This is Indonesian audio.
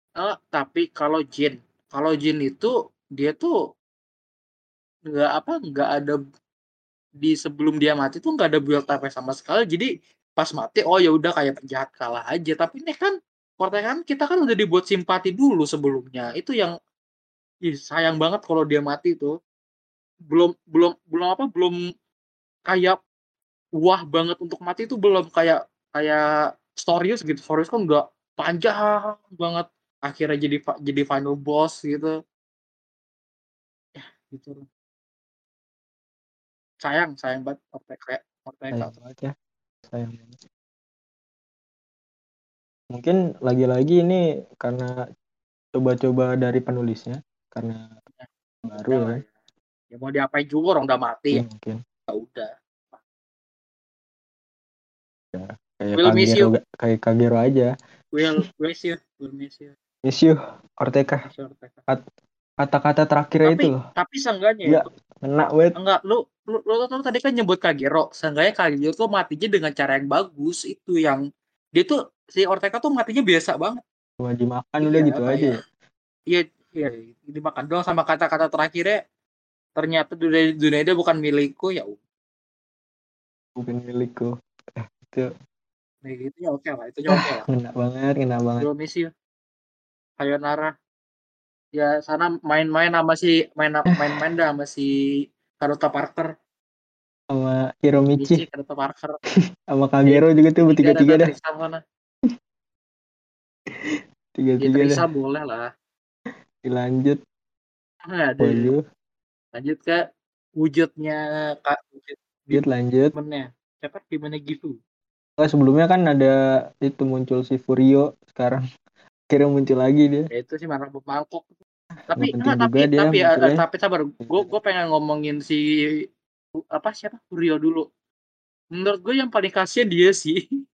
eh, tapi kalau Jin, kalau Jin itu dia tuh nggak apa nggak ada di sebelum dia mati tuh nggak ada build up sama sekali. Jadi pas mati oh ya udah kayak penjahat kalah aja. Tapi ini kan kan kita kan udah dibuat simpati dulu sebelumnya. Itu yang ih, sayang banget kalau dia mati tuh. Belum belum belum apa belum kayak wah banget untuk mati itu belum kayak kayak Storius gitu. Storius kan udah panjang banget akhirnya jadi jadi final boss gitu. Ya, gitu. Sayang, sayang banget Ortega. Ortega. sayang ya sayang banget mungkin lagi-lagi ini karena coba-coba dari penulisnya karena baru ya lah kan ya. Ya mau diapain juga orang udah mati ya. mungkin Ya udah. kayak Will miss Kagero kayak Kagero aja Will miss you. Will miss you. miss you Ortega kata-kata terakhirnya Tapi itu loh tapi seenggaknya itu kena banget enggak lu lu, lu, lu tadi kan nyebut Kagero. Seenggaknya Kagero tuh matinya dengan cara yang bagus itu yang dia tuh si Ortega tuh matinya biasa banget. cuma dimakan udah gitu apa aja ya? Iya, iya, dimakan doang sama kata-kata terakhirnya ternyata dunia, dunia dia bukan milikku ya bukan milikku. Kayak gitu ya oke lah itu oke lah. kena banget kena banget. Will miss you Sayonara. Ya sana main-main sama si main main-main dah sama si Karuta Parker. Sama Hiromichi. Michi Karuta Parker. Sama Kagero juga tuh bertiga-tiga dah. Trisam sana ya tiga-tiga dah. Trisam boleh lah dilanjut nah, ada waduh lanjut ke wujudnya kak wujud lanjut lanjut. temennya siapa? Gimana gitu? Oh, sebelumnya kan ada itu muncul si Furio sekarang kira muncul lagi dia. Ya itu sih marah mangkok tapi enggak, tapi dia tapi ya, munculnya. tapi sabar. Gue gue pengen ngomongin si apa siapa? Furio dulu. Menurut gue yang paling kasihan dia sih.